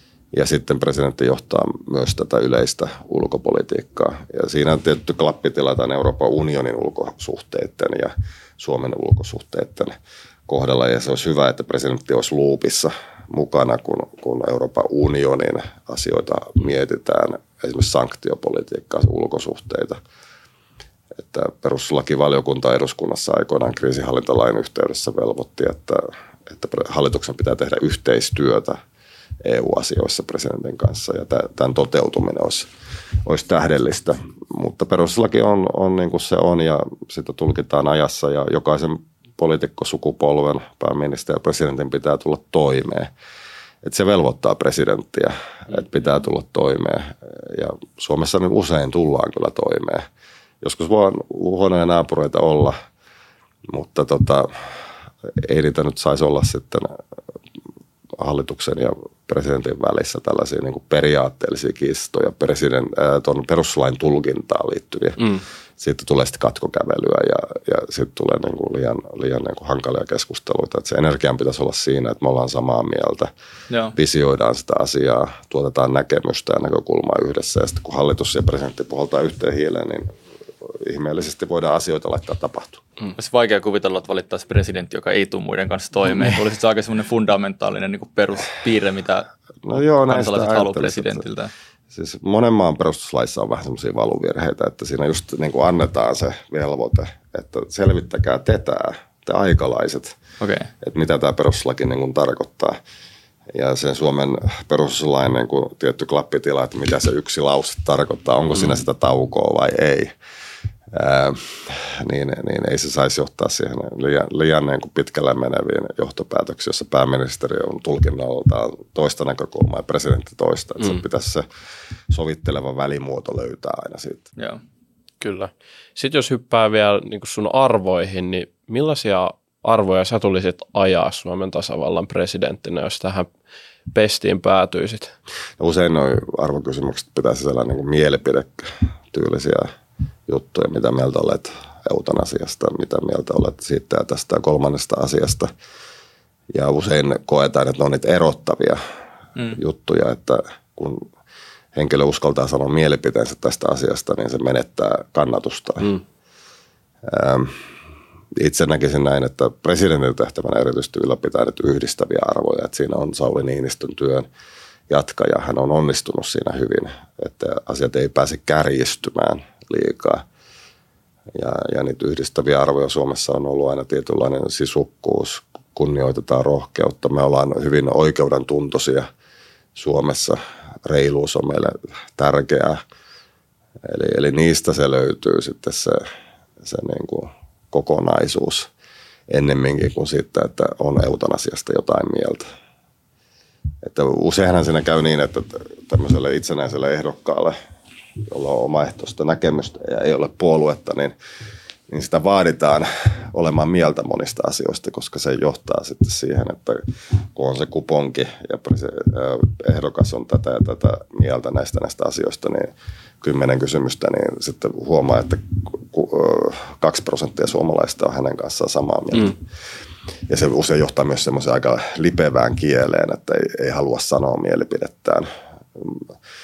ja sitten presidentti johtaa myös tätä yleistä ulkopolitiikkaa. Ja siinä on tietty klappitila tämän Euroopan unionin ulkosuhteiden ja Suomen ulkosuhteiden kohdalla. Ja se olisi hyvä, että presidentti olisi luupissa mukana, kun, kun Euroopan unionin asioita mietitään, esimerkiksi sanktiopolitiikkaa, ulkosuhteita. Että perustuslakivaliokunta eduskunnassa aikoinaan kriisihallintalain yhteydessä velvoitti, että, että hallituksen pitää tehdä yhteistyötä – EU-asioissa presidentin kanssa ja tämän toteutuminen olisi, olisi tähdellistä. Mutta perustuslaki on, on niin kuin se on ja sitä tulkitaan ajassa ja jokaisen poliitikkosukupolven, pääministeri ja presidentin pitää tulla toimeen. Et se velvoittaa presidenttiä, että pitää tulla toimeen. Ja Suomessa niin usein tullaan kyllä toimeen. Joskus voi huonoja naapureita olla, mutta tota, ei niitä nyt saisi olla sitten hallituksen ja presidentin välissä tällaisia niin kuin periaatteellisia kistoja president, äh, tuon peruslain tulkintaan liittyviä. Mm. Sitten tulee sitten katkokävelyä ja, ja sitten tulee niin kuin liian, liian niin kuin hankalia keskusteluita. Että se energian pitäisi olla siinä, että me ollaan samaa mieltä, Joo. visioidaan sitä asiaa, tuotetaan näkemystä ja näkökulmaa yhdessä. Ja sitten kun hallitus ja presidentti puhaltaa yhteen hiileen, niin ihmeellisesti voidaan asioita laittaa tapahtua. Mm. Olisi vaikea kuvitella, että valittaisiin presidentti, joka ei tule muiden kanssa toimeen. Mm. Olisi se aika semmoinen fundamentaalinen niin peruspiirre, mitä no joo, kansalaiset haluaa presidentiltä. Että, siis monen maan perustuslaissa on vähän semmoisia valuvirheitä, että siinä just niin kuin annetaan se velvoite, että selvittäkää tetää, te aikalaiset, okay. että mitä tämä perustuslaki niin kuin tarkoittaa. Ja sen Suomen perustuslain niin kuin tietty klappitila, että mitä se yksi lause tarkoittaa, onko mm. siinä sitä taukoa vai ei ää, niin, niin ei se saisi johtaa siihen liian, liian niin kuin pitkälle meneviin johtopäätöksiin, jossa pääministeri on tulkinnaltaan toista näkökulmaa ja presidentti toista. Että mm. pitäisi se sovitteleva välimuoto löytää aina siitä. Joo, kyllä. Sitten jos hyppää vielä niin kuin sun arvoihin, niin millaisia arvoja sä tulisit ajaa Suomen tasavallan presidenttinä, jos tähän pestiin päätyisit? Usein nuo arvokysymykset pitäisi sellainen niin mielipidetyylisiä juttuja, mitä mieltä olet eutanasiasta, mitä mieltä olet siitä ja tästä kolmannesta asiasta. Ja usein koetaan, että ne on niitä erottavia mm. juttuja, että kun henkilö uskaltaa sanoa mielipiteensä tästä asiasta, niin se menettää kannatusta. Mm. Ähm, itse näkisin näin, että presidentin tehtävänä erityisesti ylläpitää nyt yhdistäviä arvoja. Että siinä on Sauli Niinistön työn jatkaja. Hän on onnistunut siinä hyvin, että asiat ei pääse kärjistymään – liikaa. Ja, ja niitä yhdistäviä arvoja Suomessa on ollut aina tietynlainen sisukkuus, kunnioitetaan rohkeutta. Me ollaan hyvin oikeuden tuntoisia Suomessa. Reiluus on meille tärkeää. Eli, eli niistä se löytyy sitten se, se niin kuin kokonaisuus ennemminkin kuin siitä, että on eutanasiasta jotain mieltä. Että useinhan siinä käy niin, että tämmöiselle itsenäiselle ehdokkaalle – jolla on omaehtoista näkemystä ja ei ole puoluetta, niin, niin sitä vaaditaan olemaan mieltä monista asioista, koska se johtaa sitten siihen, että kun on se kuponki ja ehdokas on tätä ja tätä mieltä näistä näistä asioista, niin kymmenen kysymystä, niin sitten huomaa, että kaksi prosenttia suomalaista on hänen kanssaan samaa mieltä. Mm. Ja se usein johtaa myös semmoiseen aika lipevään kieleen, että ei, ei halua sanoa mielipidettään